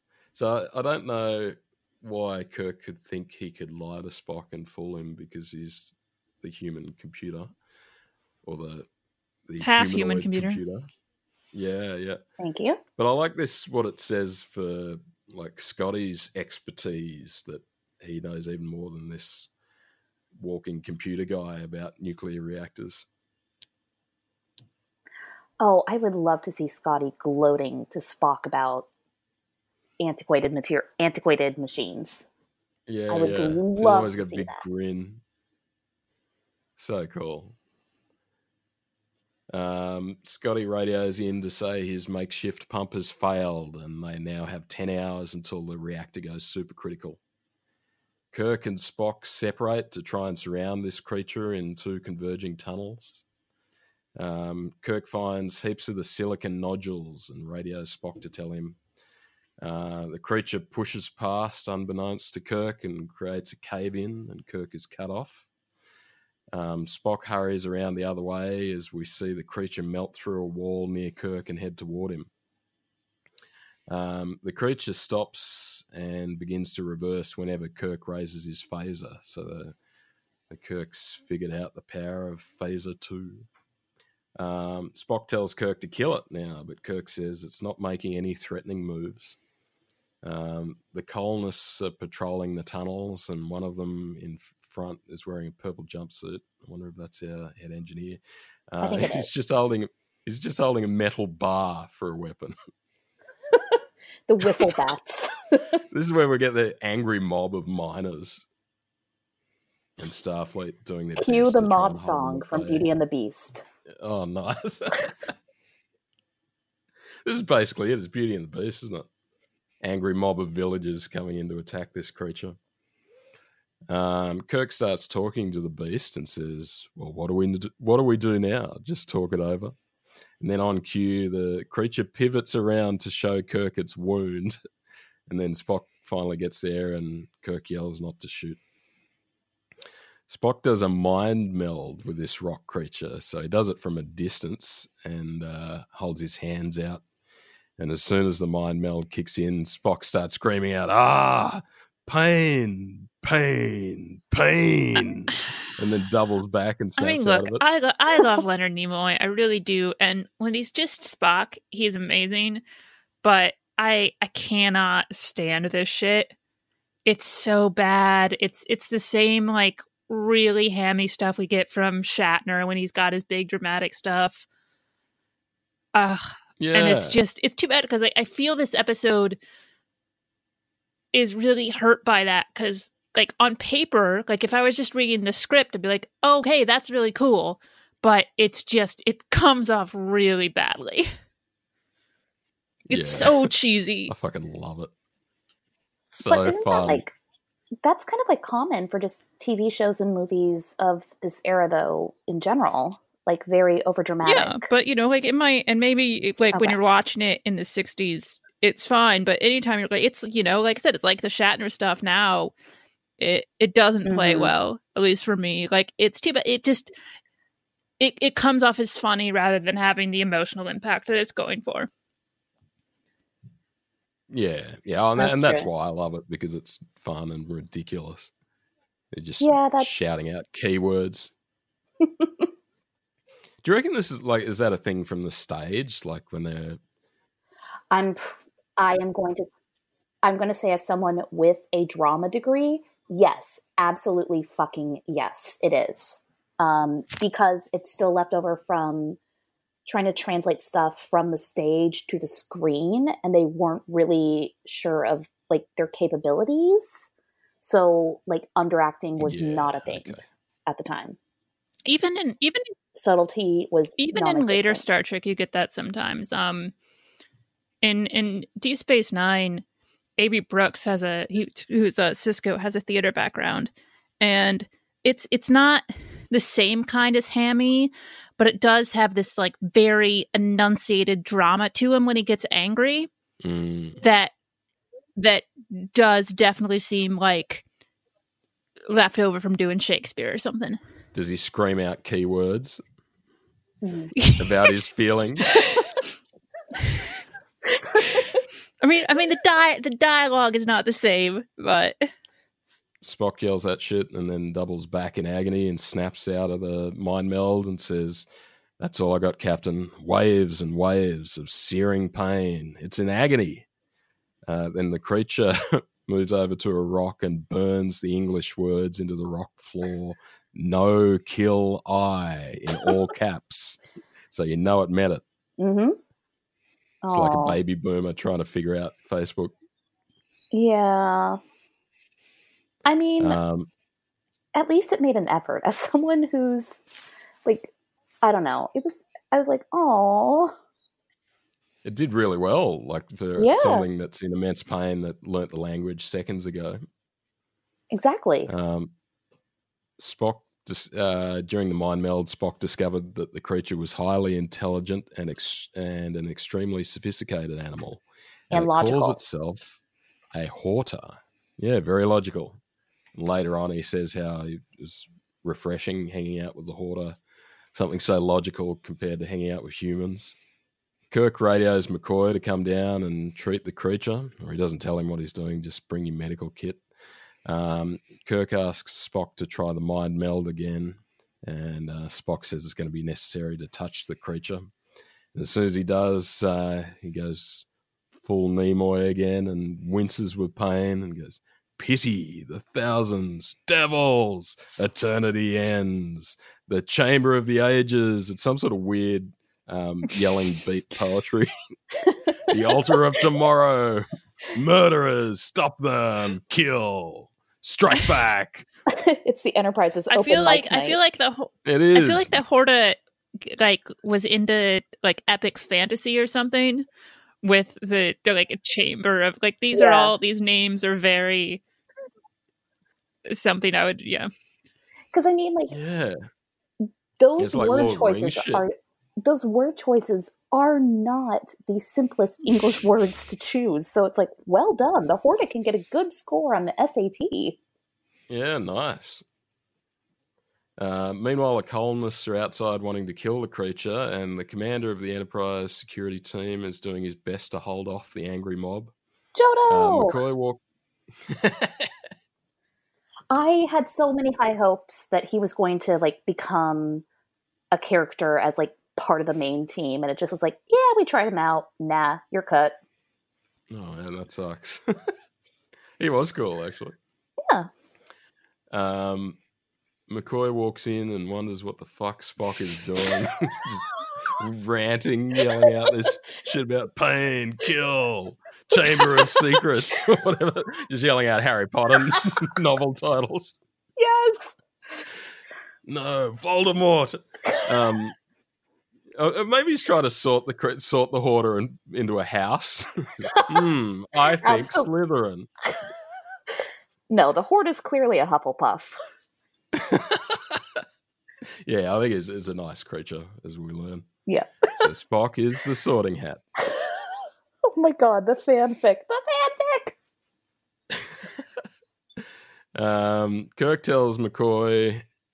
So I don't know why Kirk could think he could lie to Spock and fool him because he's the human computer or the the half human computer. computer. Yeah, yeah. Thank you. But I like this what it says for like Scotty's expertise that he knows even more than this walking computer guy about nuclear reactors. Oh, I would love to see Scotty gloating to Spock about antiquated material, antiquated machines. Yeah, I would yeah. He's love always to got a big that. grin. So cool. Um, Scotty radios in to say his makeshift pump has failed and they now have 10 hours until the reactor goes supercritical. Kirk and Spock separate to try and surround this creature in two converging tunnels. Um, Kirk finds heaps of the silicon nodules and radios Spock to tell him. Uh, the creature pushes past unbeknownst to Kirk and creates a cave in, and Kirk is cut off. Um, Spock hurries around the other way as we see the creature melt through a wall near Kirk and head toward him. Um, the creature stops and begins to reverse whenever Kirk raises his phaser. So the, the Kirk's figured out the power of phaser two. Um, Spock tells Kirk to kill it now, but Kirk says it's not making any threatening moves. Um, the colonists are patrolling the tunnels, and one of them in front is wearing a purple jumpsuit. I wonder if that's our head engineer. Uh, I think it he's is. just holding he's just holding a metal bar for a weapon. The wiffle bats. this is where we get the angry mob of miners and Starfleet doing their Cue the mob song from. Beauty and the Beast. Oh, nice. this is basically it. It's Beauty and the Beast, isn't it? Angry mob of villagers coming in to attack this creature. Um, Kirk starts talking to the beast and says, "Well, what do we what do we do now? Just talk it over." And then on cue, the creature pivots around to show Kirk its wound, and then Spock finally gets there, and Kirk yells not to shoot. Spock does a mind meld with this rock creature, so he does it from a distance and uh, holds his hands out. And as soon as the mind meld kicks in, Spock starts screaming out, "Ah, pain, pain, pain!" and then doubles back and I snaps mean, out look, of it. I lo- I love Leonard Nimoy, I really do, and when he's just Spock, he's amazing. But I I cannot stand this shit. It's so bad. It's it's the same like really hammy stuff we get from Shatner when he's got his big dramatic stuff. Ugh, yeah, and it's just it's too bad because I, I feel this episode is really hurt by that because like on paper like if i was just reading the script i'd be like okay that's really cool but it's just it comes off really badly it's Yeah. so cheesy I fucking love it. So but isn't fun. that like that's kind of like common for just TV shows and movies of this era though in general? Like very overdramatic. yeah but you know like it might and maybe like when you're watching it in the 60s it's fine but anytime you're like it's you know like i said it's like the shatner stuff now it it doesn't play Mhm. well at least for me like it's too bad it just it, it comes off as funny rather than having the emotional impact that it's going for Yeah, yeah, and, that, That's and that's why I love it because it's fun and ridiculous. They're just Yeah, that- shouting out keywords. Do you reckon this is like is that a thing from the stage, like when they're I'm I am going to I'm going to say as someone with a drama degree, yes, absolutely fucking yes, it is. Um, because it's still left over from trying to translate stuff from the stage to the screen and they weren't really sure of like their capabilities. So like underacting was Yeah, not a thing okay. at the time. even in even Subtlety was even in later. Star Trek, you get that sometimes. Um, in in Deep Space Nine, Avery Brooks has a he who's a Sisko has a theater background, and it's it's not the same kind as Hammy, but it does have this like very enunciated drama to him when he gets angry Mm, that that does definitely seem like left over from doing Shakespeare or something. does he scream out keywords Mhm. about his feelings? I mean, I mean the di- the dialogue is not the same, but Spock yells that shit and then doubles back in agony and snaps out of the mind meld and says, That's all I got, Captain. Waves and waves of searing pain. It's in agony. Uh, then the creature moves over to a rock and burns the English words into the rock floor. No kill I in all caps. So you know it meant it. Mm-hmm. It's like a baby boomer trying to figure out Facebook. Yeah. I mean, Um, at least it made an effort. As someone who's like, I don't know, it was. I was like, oh, it did really well, like for Yeah. something that's in immense pain that learnt the language seconds ago. exactly. Um, Spock, uh, during the mind meld, Spock discovered that the creature was highly intelligent and ex- and an extremely sophisticated animal, And it logical. calls itself a horta. Yeah, very logical. And later on, he says how it was refreshing hanging out with the horta, something so logical compared to hanging out with humans. Kirk radios McCoy to come down and treat the creature, or he doesn't tell him what he's doing, just bring your medical kit. Um, Kirk asks Spock to try the mind meld again, and uh, Spock says it's going to be necessary to touch the creature. And as soon as he does, uh, he goes full Nimoy again and winces with pain and goes, Pity the thousands, devils, eternity ends, the chamber of the ages. It's some sort of weird um, yelling beat poetry. the altar of tomorrow, murderers, stop them, kill, strike back. it's the Enterprise's. I open feel like mic I feel like the whole It is. I feel like that Horta like was into like epic fantasy or something with the they're like a chamber of like these are all these names are very something I would yeah. because I mean, like Yeah. those It's like word Lord of choices shit. are those word choices are not the simplest English words to choose. So it's like, well done. The Horta can get a good score on the SAT. Yeah, nice. Uh, meanwhile, the colonists are outside wanting to kill the creature, and the commander of the Enterprise security team is doing his best to hold off the angry mob. Uh, Giotto, McCoy walk. I had so many high hopes that he was going to like become a character as like part of the main team, and it just was like, yeah, we tried him out. Nah, you're cut. Oh man, that sucks. he was cool, actually. Yeah. Um, McCoy walks in and wonders what the fuck Spock is doing. Just ranting, yelling out this shit about pain, kill, Chamber of Secrets, or whatever. Just yelling out Harry Potter novel titles. Yes. No, Voldemort. Um, uh, maybe he's trying to sort the sort the Horta in, into a house. Hmm, I think Absolutely. Slytherin. No, the Horta is clearly a Hufflepuff. Yeah, I think it's, it's a nice creature, as we learn. Yeah. So Spock is the sorting hat. Oh my god, the fanfic. The fanfic. Um, Kirk tells McCoy